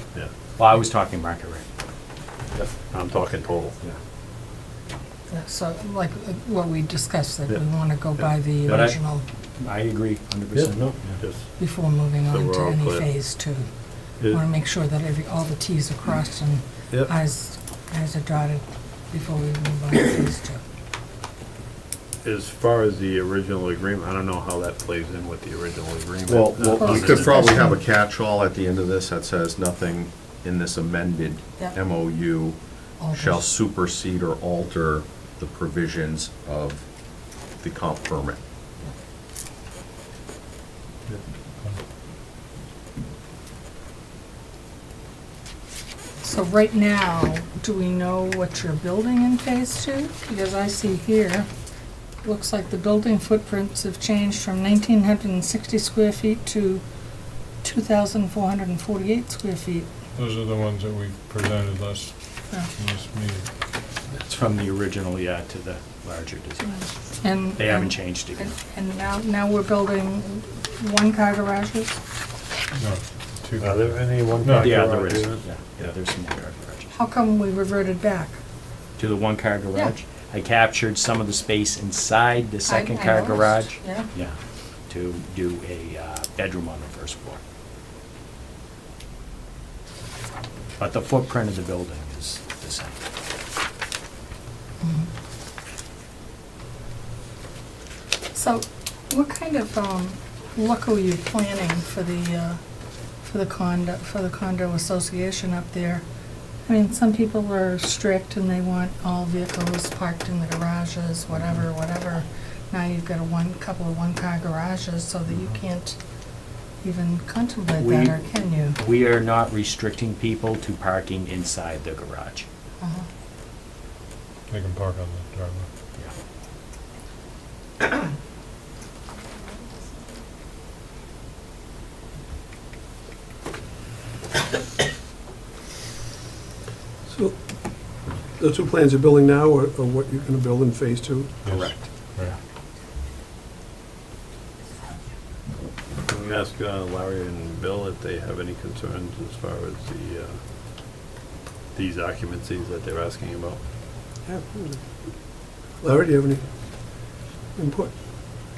yeah. Well, I was talking market rate. I'm talking total. Yeah, so like uh, what we discussed, that Yeah. we want to go by the But I- original I agree, hundred Yeah, percent. no, just, before moving So on we're to all any clear. phase two. Want to it- make sure that every, all the Ts are crossed and yeah, I's, I's are dotted before we move on to phase two. as far as the original agreement, I don't know how that plays in with the original agreement. Well, uh, well, we other could than- probably have a catch-all at the end of this that says nothing in this amended Yep. MOU Alters. shall supersede or alter the provisions of the comp permit. So right now, do we know what you're building in phase two? Because I see here, looks like the building footprints have changed from nineteen hundred and sixty square feet to two thousand four hundred and forty-eight square feet. those are the ones that we presented last, Yeah. last meeting. It's from the original, yeah, to the larger design. And. They haven't changed it. And- And now, now we're building one-car garages? No, two. Are there any one? No, Yeah, Yeah, there is, yeah, yeah, there's some one-car garages. How come we reverted back? To the one-car garage, I captured some of the space inside the I- I second-car noticed, garage. Yeah. Yeah, to do a uh, bedroom on the first floor. But the footprint of the building is the same. So what kind of um, look are you planning for the, uh, for the condo, for the condo association up there? I mean, some people are strict and they want all vehicles parked in the garages, whatever, whatever. Now you've got a one, couple of one-car garages so that you can't even contemplate that, We- or can you? We are not restricting people to parking inside the garage. Uh-huh. They can park on the driveway. Yeah. So, the two plans you're building now are are what you're gonna build in phase two? Yes, Correct. right. Can we ask uh, Larry and Bill if they have any concerns as far as the, uh, these occupancies that they're asking about? Larry, do you have any input?